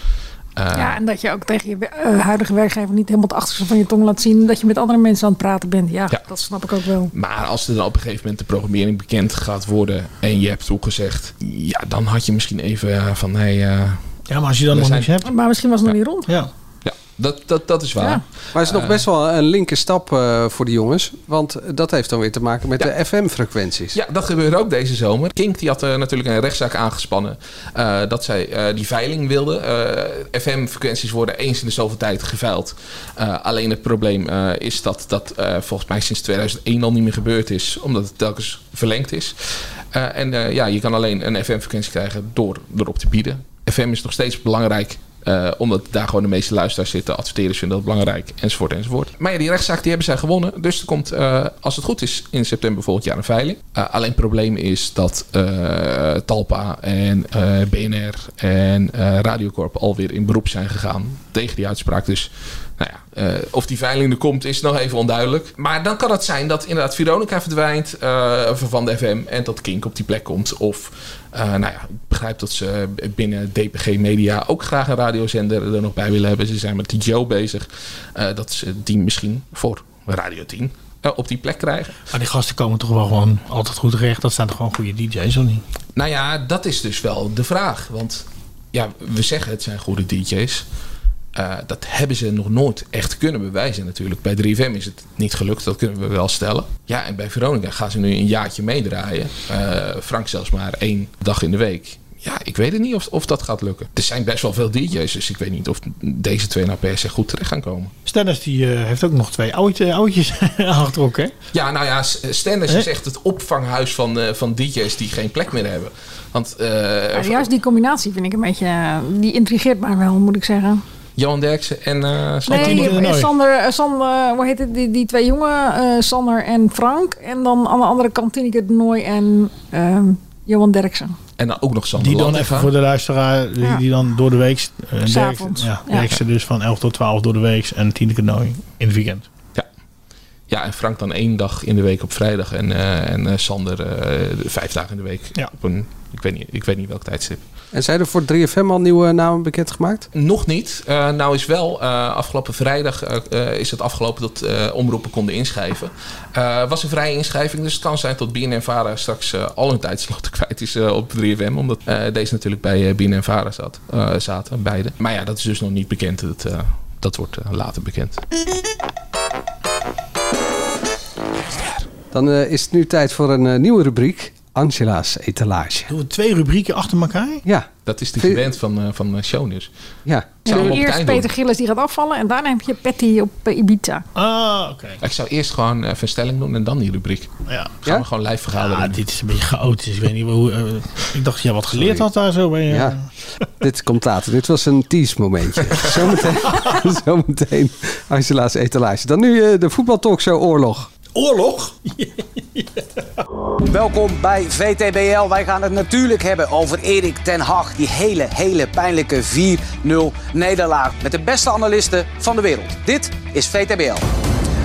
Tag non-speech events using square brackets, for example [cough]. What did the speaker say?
Eh, Ja, en dat je ook tegen je eh, huidige werkgever niet helemaal het achterste van je tong laat zien. Dat je met andere mensen aan het praten bent. Ja, Ja. dat snap ik ook wel. Maar als er dan op een gegeven moment de programmering bekend gaat worden en je hebt toegezegd, ja, dan had je misschien even eh, van hé, hey, eh, Ja, maar als je dan We nog zijn- niks hebt. Maar misschien was het nog niet rond. Ja. ja, dat, dat, dat is waar. Ja. Maar Eh. het is nog best wel een linker stap eh, voor de jongens. Want dat heeft dan weer te maken met Ja. de FM-frequenties. Ja, dat gebeurde ook deze zomer. Kink die had eh, natuurlijk een rechtszaak aangespannen eh, dat zij eh, die veiling wilde. Eh, FM-frequenties worden eens in de zoveel tijd geveild. Eh, alleen het probleem eh, is dat dat eh, volgens mij sinds 2001 al niet meer gebeurd is, omdat het telkens verlengd is. Eh, en eh, ja, je kan alleen een FM-frequentie krijgen door erop te bieden. FM is nog steeds belangrijk. eh, omdat daar gewoon de meeste luisteraars zitten. Adverteerders vinden dat belangrijk. Enzovoort, enzovoort. Maar ja, die rechtszaak die hebben zij gewonnen. Dus er komt, eh, als het goed is, in september volgend jaar een veiling. Eh, alleen het probleem is dat eh, Talpa en eh, BNR en eh Radiocorp alweer in beroep zijn gegaan. Tegen die uitspraak. Dus nou ja, eh, of die veiling er komt is nog even onduidelijk. Maar dan kan het zijn dat inderdaad Veronica verdwijnt eh, van de FM. En dat Kink op die plek komt. Of eh, nou ja, ik begrijp dat ze binnen DPG Media ook graag een radiozender er nog bij willen hebben. Ze zijn met die Joe bezig. eh, dat ze die misschien voor Radio 10 eh, op die plek krijgen. Maar die gasten komen toch wel gewoon altijd goed terecht. Dat zijn toch gewoon goede DJ's, of niet? Nou ja, dat is dus wel de vraag. Want ja, we zeggen het zijn goede DJ's. Eh, dat hebben ze nog nooit echt kunnen bewijzen natuurlijk. Bij 3FM is het niet gelukt, dat kunnen we wel stellen. Ja, en bij Veronica gaan ze nu een jaartje meedraaien. Eh, Frank zelfs maar één dag in de week. Ja, ik weet het niet of, of dat gaat lukken. Er zijn best wel veel DJ's, dus ik weet niet of deze twee nou per se goed terecht gaan komen. Stennis die eh, heeft ook nog twee oud, eh, oudjes [laughs] aangetrokken. hè? Ja, nou ja, S- Stennis Hè? is echt het opvanghuis van, eh, van DJ's die geen plek meer hebben. Want eh, Nou, juist die combinatie vind ik een beetje... eh, Die intrigeert mij wel, moet ik zeggen. Johan Derksen en eh Sander- Martine Nee, van der eh, Nooy. Sander, eh, Sander, hoe heet het, die, die twee jongen, eh, Sander en Frank. En dan aan de andere kant Tineke de Nooi en ehm, Johan Derksen. en dan ook nog Sander Die dan Lantinga. even voor de luisteraar, die, Ja. die dan door de week... eh, S Dirk- avonds. Ja, Ja. Dirk ze dus van 11 tot 12 door de week en Tineke Nooi in het weekend. Ja, en Frank dan één dag in de week op vrijdag. En, eh, en eh, Sander eh, vijf dagen in de week. Ja. Op een, ik, weet niet, ik weet niet welk tijdstip. En zijn er voor 3FM al nieuwe namen bekendgemaakt? Nog niet. Eh, nou is wel eh, afgelopen vrijdag eh, eh, is het afgelopen dat eh, omroepen konden inschrijven. Eh was een vrije inschrijving, dus het kan zijn dat BNN Vara straks eh, al hun tijdsloten [laughs] kwijt is eh, op 3FM. Omdat eh, deze natuurlijk bij eh BNN Vara zat, eh, zaten, beide. Maar ja, dat is dus nog niet bekend. Dat, eh, dat wordt eh, later bekend. Dan eh, is het nu tijd voor een eh, nieuwe rubriek. Angela's etalage. Doen we twee rubrieken achter elkaar? Ja, Dat is de Vind- gewend van, eh, van eh, shownieuws. ja. Ik zou hem op het Eerst eind doen. Peter Gillis die gaat afvallen en daarna heb je Patty op eh, Ibiza. Ah, oké. Ik zou eerst gewoon eh, even een stelling doen en dan die rubriek. Ja. Ah, Gaan Ja? we gewoon live Ja, vergaderen. dit is een beetje chaotisch. Ik weet niet hoe. eh, ik dacht dat jij wat geleerd had daar zo bij. eh, Ja, dit komt later. Dit was een tease momentje. Zometeen, [laughs] zometeen Angela's etalage. Dan nu eh, de voetbaltalkshow Oorlog. Oorlog? Welkom bij VTBL. Wij gaan het natuurlijk hebben over Erik ten Hag. Die hele, hele pijnlijke 4-0 nederlaag. Met de beste analisten van de wereld. Dit is VTBL.